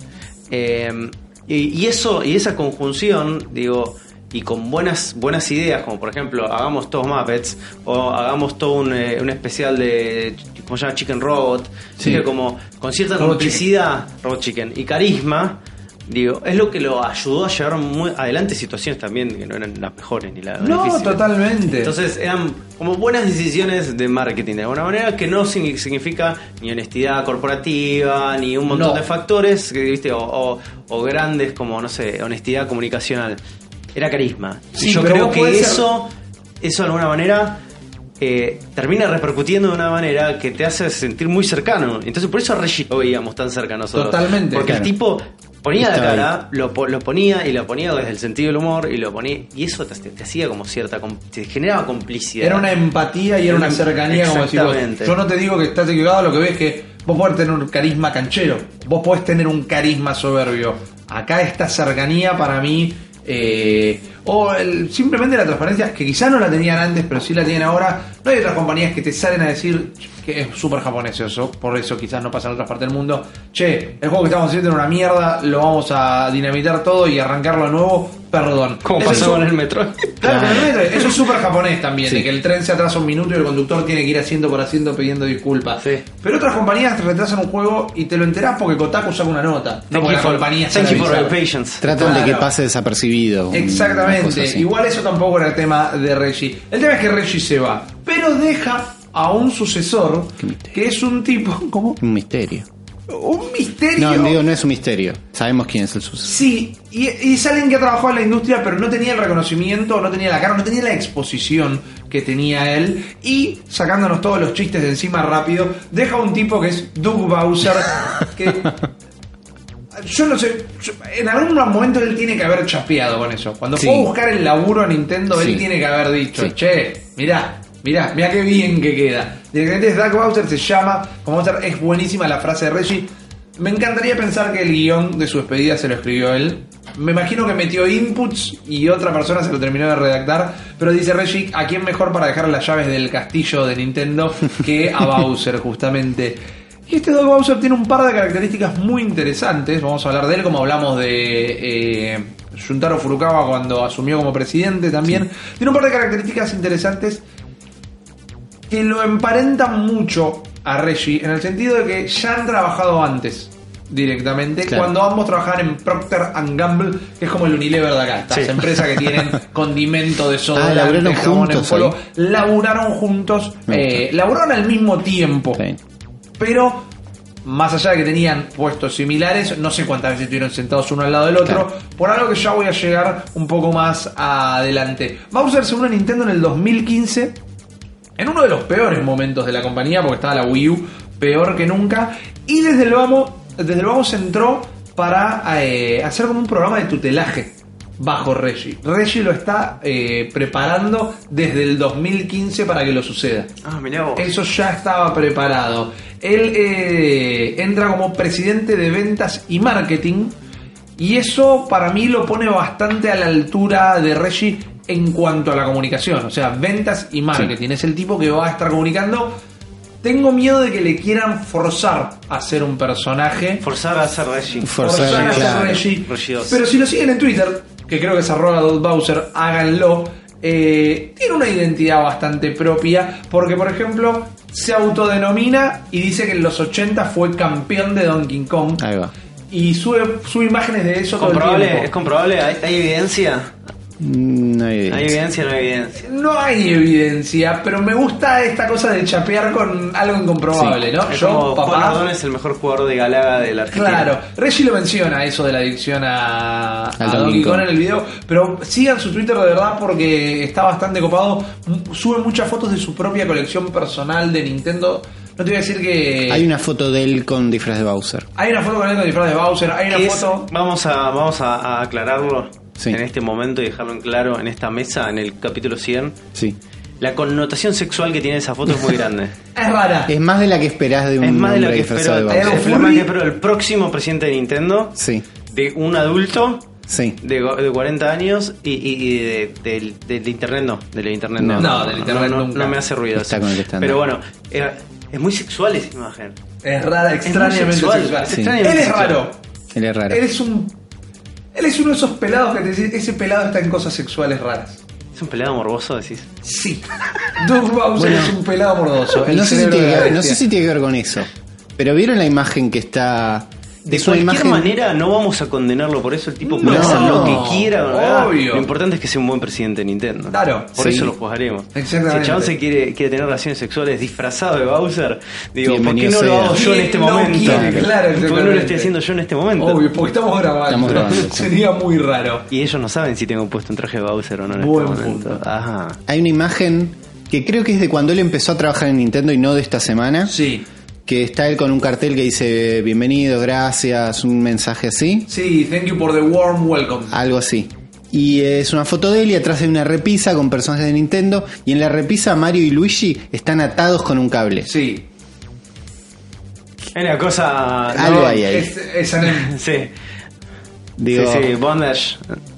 Eh, y, y eso, y esa conjunción, digo, y con buenas, buenas ideas, como por ejemplo, hagamos todos Muppets, o hagamos todo un, eh, un especial de como se llama Chicken Robot, Sí. ¿viste? como con cierta Robot complicidad, Robot Chicken, y carisma, digo, es lo que lo ayudó a llevar muy adelante situaciones también que no eran las mejores ni las No, difíciles. totalmente. Entonces eran como buenas decisiones de marketing de alguna manera que no signi- significa ni honestidad corporativa, ni un montón No. de factores, que, ¿viste? O, o- o grandes como, no sé, honestidad comunicacional. Era carisma. Sí, y yo pero creo vos que podés ser- eso, eso de alguna manera eh, termina repercutiendo de una manera que te hace sentir muy cercano. Entonces por eso a Reggie lo veíamos tan cerca nosotros. Totalmente, Porque claro. el tipo ponía la Estaba ahí. cara, lo, po- lo ponía y lo ponía desde el sentido del humor y lo ponía y eso te, te hacía como cierta com- te generaba complicidad Era una empatía y era una Era- cercanía, como decís vos. Exactamente. Yo no te digo que estás equivocado, lo que ves es que vos podés tener un carisma canchero, vos podés tener un carisma soberbio. Acá esta cercanía para mí, eh, o el- simplemente la transparencia, que quizá no la tenían antes, pero sí la tienen ahora. No hay otras compañías que te salen a decir que es súper japonés eso, por eso quizás no pasa en otras partes del mundo. Che, el juego que estamos haciendo era una mierda, lo vamos a dinamitar todo y arrancarlo de nuevo, perdón. como Eso es pasó un- con el metro Claro, pero eso es súper japonés también, Sí. de que el tren se atrasa un minuto y el conductor tiene que ir haciendo por haciendo pidiendo disculpas. Sí. Pero otras compañías te retrasan un juego y te lo enterás porque Kotaku saca una nota. No porque la compañía thank you sale for avisada. your patience Tratan de Claro. que pase desapercibido. una cosa Exactamente. así. Igual eso tampoco era el tema de Reggie. El tema es que Reggie se va, pero deja a un sucesor que es un tipo como Un misterio. un misterio. No, digo, no es un misterio. Sabemos quién es el sucesor. Sí, y, y es alguien que ha trabajado en la industria, pero no tenía el reconocimiento, no tenía la cara, no tenía la exposición que tenía él. Y sacándonos todos los chistes de encima rápido, deja un tipo que es Doug Bowser, que. Yo no sé, yo- en algún momento él tiene que haber chaspeado con eso. Cuando Sí. fue a buscar el laburo a Nintendo, él Sí. tiene que haber dicho, Sí. che, mirá, mirá, mirá qué bien que queda. Directamente es Doug Bowser, se llama, como Bowser, es buenísima la frase de Reggie. Me encantaría pensar que el guión de su despedida se lo escribió él. Me imagino que metió inputs y otra persona se lo terminó de redactar. Pero dice Reggie, ¿a quién mejor para dejar las llaves del castillo de Nintendo que a Bowser, justamente? Y este Doug Bowser tiene un par de características muy interesantes. Vamos a hablar de él, como hablamos de eh, Yuntaro Furukawa cuando asumió como presidente también. Tiene un par de características interesantes que lo emparentan mucho a Reggie en el sentido de que ya han trabajado antes directamente Claro. cuando ambos trabajaban en Procter and Gamble que es como el Unilever de acá estas Sí. empresas que tienen condimento de soda Ah, laburaron juntos en polvo ahí. laburaron juntos Me gusta. eh, laburaron al mismo tiempo Está bien. pero más allá de que tenían puestos similares, no sé cuántas veces estuvieron sentados uno al lado del otro, Claro. por algo que ya voy a llegar un poco más adelante. Bowser se une a Nintendo en el 2015, en uno de los peores momentos de la compañía, porque estaba la Wii U peor que nunca, y desde el vamos, desde el vamos entró para eh, hacer como un programa de tutelaje bajo Reggie. Reggie lo está eh, preparando desde el 2015 para que lo suceda. ah mirá vos Eso ya estaba preparado. Él eh, entra como presidente de ventas y marketing. Y eso para mí lo pone bastante a la altura de Reggie en cuanto a la comunicación. O sea, ventas y marketing. Es el tipo que va a estar comunicando. Tengo miedo de que le quieran forzar a ser un personaje. forzar a hacer Reggie Forzar, Forzar a ser claro. Reggie. Reggie dos. Pero si lo siguen en Twitter, que creo que es arroba Dot Bowser, háganlo. eh, tiene una identidad bastante propia, porque por ejemplo se autodenomina y dice que en los 80 fue campeón de Donkey Kong. Ahí va. Y sube, sube imágenes de eso todo el comprobable tiempo. es comprobable hay, hay evidencia Mm, No hay idea. hay evidencia no hay evidencia no hay evidencia, pero me gusta esta cosa de chapear con algo incomprobable, Sí. ¿no? Es Yo, como Juan papá. Ardón es el mejor jugador de Galaga de la Argentina Claro, Reggie lo menciona eso de la adicción a, a Donkey Donkey Kong Kong. en el video, pero sigan su Twitter de verdad porque está bastante copado. M- Sube muchas fotos de su propia colección personal de Nintendo. No te voy a decir que. Hay una foto de él con disfraz de Bowser. hay una foto con él con disfraz de Bowser, hay Que una es- foto. vamos a, vamos a, a aclararlo Sí. en este momento y dejarlo en claro en esta mesa, en el capítulo 100. Sí. La connotación sexual que tiene esa foto es muy grande. Es rara. Es más de la que esperás de un es más de lo hombre que disfrazado espero. de Era un Es Bowser. lo más furry. que espero el próximo presidente de Nintendo, Sí, de un adulto sí. de, go- de 40 años y, y- y de- del, del internet no, del internet no. No, del internet no, nunca. no me hace ruido. Está eso. con el estándar. Pero bueno, eh, es muy sexual esa imagen. Es rara, muy extrañamente sexual, sexual. es Sí. extrañamente Él es sexual. raro. Él es raro. Él es un. Él es uno de esos pelados que te dice, ese pelado está en cosas sexuales raras. Es un pelado morboso, decís. Sí. Doug Bowser Bueno. es un pelado mordoso. el No sé, si cerebro tiene de que la ver, no sé bestia. si tiene que ver con eso. Pero vieron la imagen que está. De es una cualquier imagen- manera no vamos a condenarlo por eso. El tipo puede No, hacer lo que quiera. ¿verdad? obvio. Lo importante es que sea un buen presidente de Nintendo. Claro. Por Sí. eso lo juzgaremos. Exactamente. Si el chabón se quiere, quiere tener relaciones sexuales disfrazado de Bowser, digo, ¿por qué Bienvenido no lo sea. hago yo en Bien, este lo momento? quiere, claro, ¿Por qué no lo exactamente. estoy haciendo yo en este momento? Obvio, porque estamos grabando. Estamos grabando. Sería muy raro. Y ellos no saben si tengo puesto un traje de Bowser o no en Buen este momento. punto. Ajá. Hay una imagen que creo que es de cuando él empezó a trabajar en Nintendo y no de esta semana. Sí. Que está él con un cartel que dice bienvenido, gracias, un mensaje así. Sí, thank you for the warm welcome. Algo así. Y eh, es una foto de él y atrás hay una repisa con personajes de Nintendo. Y en la repisa Mario y Luigi están atados con un cable. Sí. Es una cosa. Ah. Algo ahí, ahí. Es, es anel- Sí. Digo, sí, sí, bondage.